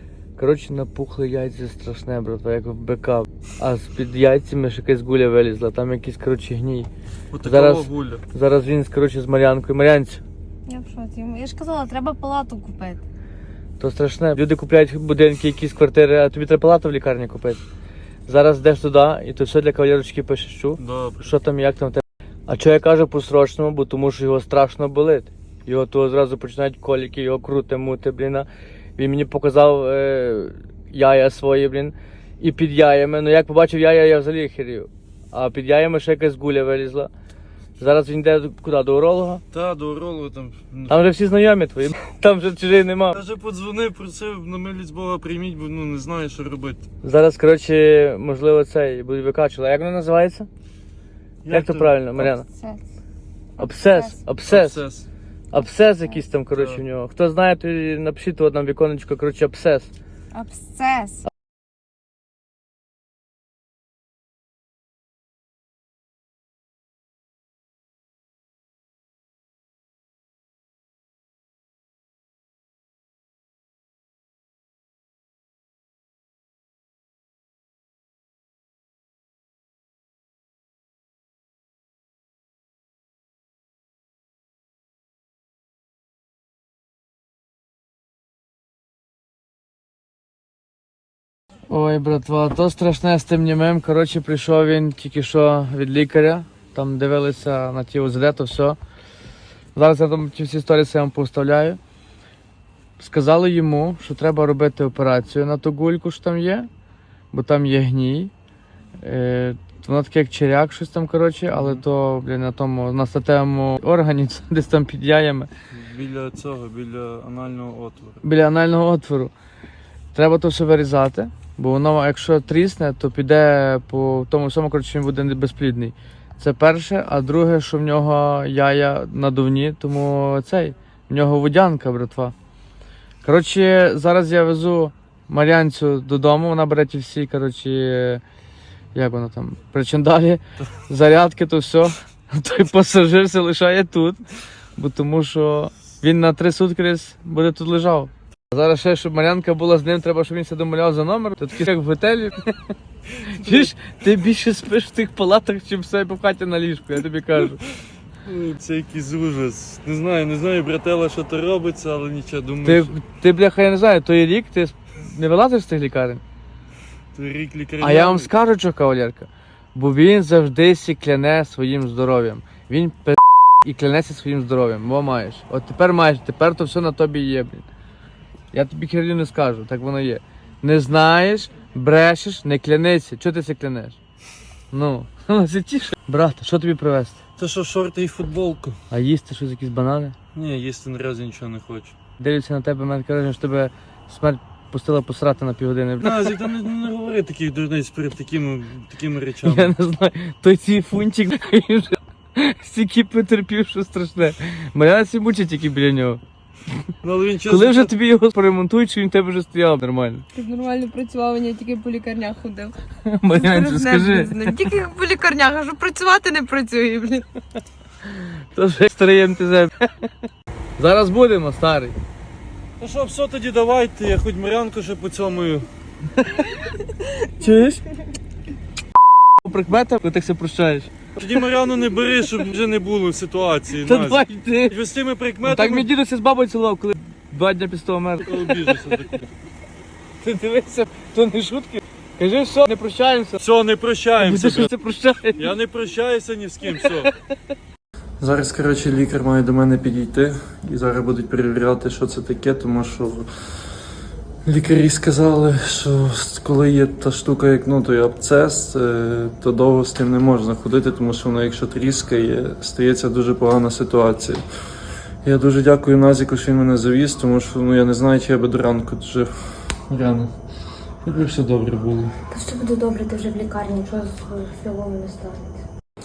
Коротше, напухли яйця страшне, братва, як в бика. А з-під яйцями ж якась гуля вилізла, там якийсь, коротше, гній. От Зараз- гуля. Зараз він, коротше, з Мар'янкою. Мар'янцю, Я в шоці. Я ж казала, треба палату купити. то страшне. Люди купляють будинки, якісь квартири, а тобі треба палату в лікарні купити. Зараз йдеш туди, і то все для кавалерочки пишеш, що? Добре. Що там, як там те. А що я кажу по срочному, бо тому що його страшно болить. Його то зразу починають коліки, його крути, мути, блін. Він мені показав е, яя свої, блін, і під яями. Ну як побачив яя, я взагалі херів. А під яями ще якась гуля вилізла. Зараз він йде куди, до уролога? Та, до уролога там. Там вже всі знайомі твої, там вже чужих нема. Я вже подзвонив, просив, на милість Бога прийміть, бо ну не знаю, що робити. Зараз, коротше, можливо, цей буде викачувати. А як воно називається? Як, то правильно, Мар'яна? Це. Обсес. Обсес. Абсцес. Абсцес якийсь там, коротше, Так. в нього. Хто знає, то і напишіть то нам віконечко, коротше, абсцес. Абсцес. Ой, братва, то страшне з тим німим. Коротше, прийшов він тільки що від лікаря. Там дивилися на ті ОЗД, то все. Зараз я там ті всі історії я вам поставляю. Сказали йому, що треба робити операцію на ту гульку, що там є, бо там є гній. Е, воно таке як черяк, щось там, коротше, але то, блін, на тому на статевому органі, десь там під яями. Біля цього, біля анального отвору. біля анального отвору. Треба то все вирізати, бо воно, якщо трісне, то піде по тому всьому, коротше, він буде безплідний. Це перше, а друге, що в нього яя надувні, тому цей, в нього водянка, братва. Коротше, зараз я везу Мар'янцю додому, вона бере ті всі, коротше, як воно там, причандалі, зарядки, то все. Той пасажир се лишає тут, бо тому що він на три сутки буде тут лежав. Зараз ще, щоб Мар'янка була з ним, треба, щоб він себе домовляв за номер. То таке як в готелі. Чуєш, ти більше спиш в тих палатах, чим в себе в хаті на ліжку, я тобі кажу. Ой, Це якийсь ужас. Не знаю, не знаю, братела, що то робиться, але нічого, думаю, Ти, що ти бляха, я не знаю, той рік ти не вилазиш з тих лікарень. то рік лікаря. А я вам скажу, що кавалерка, бо він завжди сі кляне своїм здоров'ям. Він пи і клянеться своїм здоров'ям, бо маєш. От тепер маєш, тепер то все на тобі є, блін. Я тобі херню не скажу, так воно є. Не знаєш, брешеш, не клянися. Чого ти це клянеш? Ну, це тіше. Брат, що тобі привезти? Та що, шорти і футболку? А їсти щось якісь банани? Ні, їсти наразі нічого не хочу. Дивляться на тебе, мене каже, що тебе смерть пустила посрати на півгодини. Назік, та не, не говори таких дурниць перед такими, такими Я речами. не знаю, той цей фунтик стільки потерпів, що страшне. Мар'яна сі мучить тільки біля нього. Ну, але він чесно, Коли вже тобі його поремонтують, що він в тебе вже стояв нормально. Ти нормально працював, я тільки по лікарнях ходив. Мар'янчу, скажи, Тільки по лікарнях, а що працювати не працює, блін. то вже старий МТЗ. Зараз будемо, старий. Ну що, все тоді давайте, я хоч Мар'янку ще поцьомую. Чуєш? Прикмета, коли ти все прощаєш. Тоді Мар'яну не бери, щоб вже не було ситуації. Та давай ти. Ви з тими Ну, Так прикметами мій дідусь з бабою цілував, коли два дні після того мер. обіжуся таке. Ти дивися, то не шутки. Кажи, що не прощаємося. Все, не прощаємося. Ти що це прощаєш? Я не прощаюся ні з ким, все. Зараз, коротше, лікар має до мене підійти і зараз будуть перевіряти, що це таке, тому що лікарі сказали, що коли є та штука, як ну, той абцес, е, то довго з тим не можна ходити, тому що воно, якщо тріскає, стається дуже погана ситуація. Я дуже дякую Назіку, що він мене завіз, тому що ну, я не знаю, чи я би до ранку жив. Рано. Якби все добре було. Та що буде добре, ти вже в лікарні, нічого з філом не станеться.